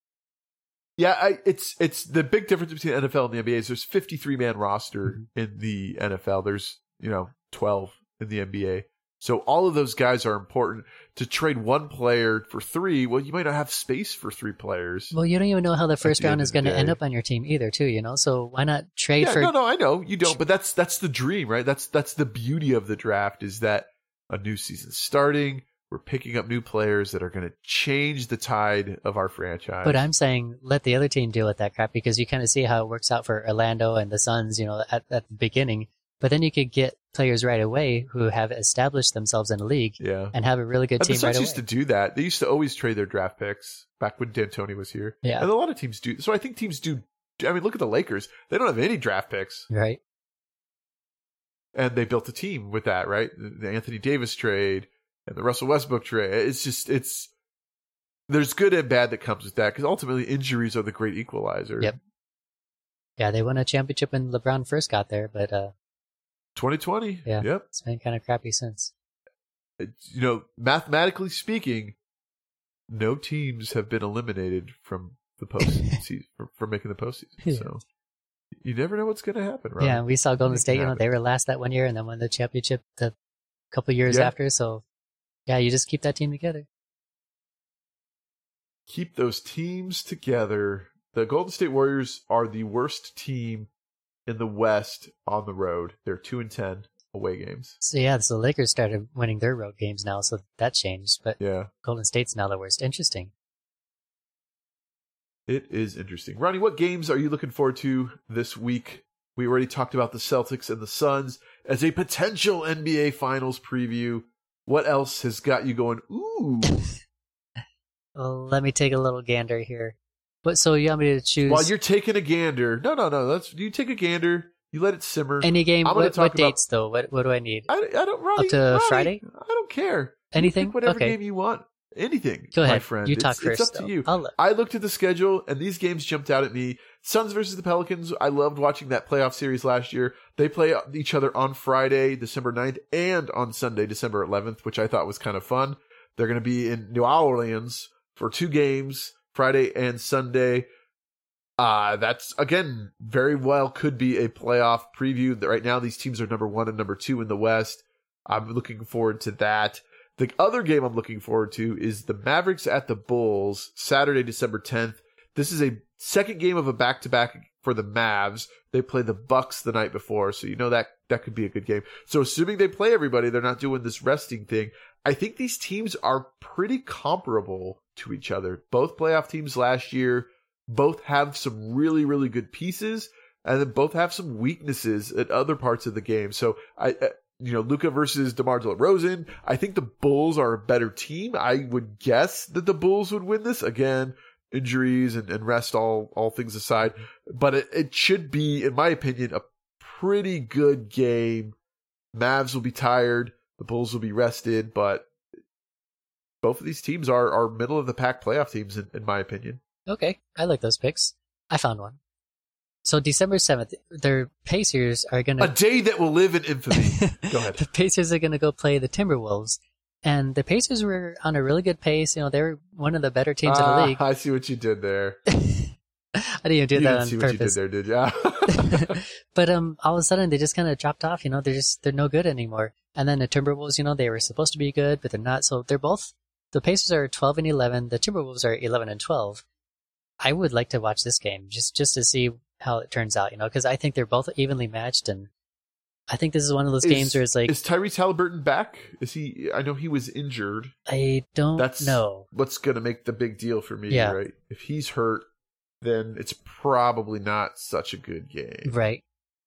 yeah. I, it's it's the big difference between NFL and the NBA is there's 53 man roster Mm-hmm. in the NFL. There's you know 12 in the NBA. So all of those guys are important. To trade one player for three, well, you might not have space for three players. Well, you don't even know how the first round is going to end up on your team either, too. You know, so why not trade yeah, for? no, no, I know you don't, but that's that's the dream, right? That's that's the beauty of the draft is that a new season starting. We're picking up new players that are going to change the tide of our franchise. But I'm saying let the other team deal with that crap because you kind of see how it works out for Orlando and the Suns, you know, at, at the beginning. But then you could get players right away who have established themselves in a league yeah. and have a really good And the team Suns right used away. to do that. They used to always trade their draft picks back when D'Antoni was here. Yeah. And a lot of teams do. So I think teams do. I mean, look at the Lakers. They don't have any draft picks, Right. and they built a team with that, right? The Anthony Davis trade and the Russell Westbrook trade. It's just it's there's good and bad that comes with that because ultimately injuries are the great equalizer. Yep. Yeah, they won a championship when LeBron first got there, but uh, 2020. Yeah. Yep. it's been kind of crappy since. Uh, you know, mathematically speaking, no teams have been eliminated from the postseason for, from making the postseason. So you never know what's going to happen, right? Yeah, we saw Golden State. You know, they were last that one year and then won the championship the couple years Yeah. after. So, yeah, you just keep that team together. Keep those teams together. The Golden State Warriors are the worst team in the West on the road. They're two and ten away games. So yeah, so the Lakers started winning their road games now, so that changed. But Yeah, Golden State's now the worst. Interesting. it is interesting. Ronnie, what games are you looking forward to this week? We already talked about the Celtics and the Suns as a potential NBA Finals preview. What else has got you going? Ooh, Well, let me take a little gander here. But so you want me to choose while you're taking a gander. No, no, no. That's you take a gander. You let it simmer. any game? I'm What, talk what about- dates though? What what do I need? I, I don't Ronnie, Up to Ronnie, Friday? I don't care. Anything? whatever Okay. game you want. Anything. Go my ahead. friend. You It's- talk it's, first. up to you. I'll I looked at the schedule and these games jumped out at me. Suns versus the Pelicans. I loved watching that playoff series last year. They play each other on Friday, December 9th, and on Sunday, December 11th, which I thought was kind of fun. They're going to be in New Orleans for two games, Friday and Sunday. Uh, that's again very well could be a playoff preview. Right now, these teams are number one and number two in the West. I'm looking forward to that. The other game I'm looking forward to is the Mavericks at the Bulls, Saturday, December 10th. This is a second game of a back to back for the Mavs. They play the Bucks the night before, so you know that that could be a good game. So assuming they play everybody, they're not doing this resting thing. I think these teams are pretty comparable to each other. Both playoff teams last year, both have some really really good pieces, and then both have some weaknesses at other parts of the game. So I. Uh, you know, Luka versus DeMar DeRozan. I think the Bulls are a better team. I would guess that the Bulls would win this. Again, injuries and, and rest all all things aside. But it, it should be, in my opinion, a pretty good game. Mavs will be tired, the Bulls will be rested, but both of these teams are are middle of the pack playoff teams in, in my opinion. Okay, I like those picks. I found one. So December seventh, their Pacers are gonna A day that will live in infamy. Go ahead. the Pacers are gonna go play the Timberwolves, and the Pacers were on a really good pace. You know, they were one of the better teams in the Ah, league. I see what you did there. I didn't even do you that didn't on see what purpose. you did there, did you? but um, all of a sudden they just kind of dropped off. You know, they're just they're no good anymore. And then the Timberwolves, you know, they were supposed to be good, but they're not. So they're both. The Pacers are twelve and eleven. The Timberwolves are eleven and twelve. I would like to watch this game just just to see how it turns out. You know, because I think they're both evenly matched, and I think this is one of those games where it's like is Tyrese Halliburton back? Is he? I know he was injured. I don't That's know. what's going to make the big deal for me, Yeah. right? If he's hurt, then it's probably not such a good game. Right.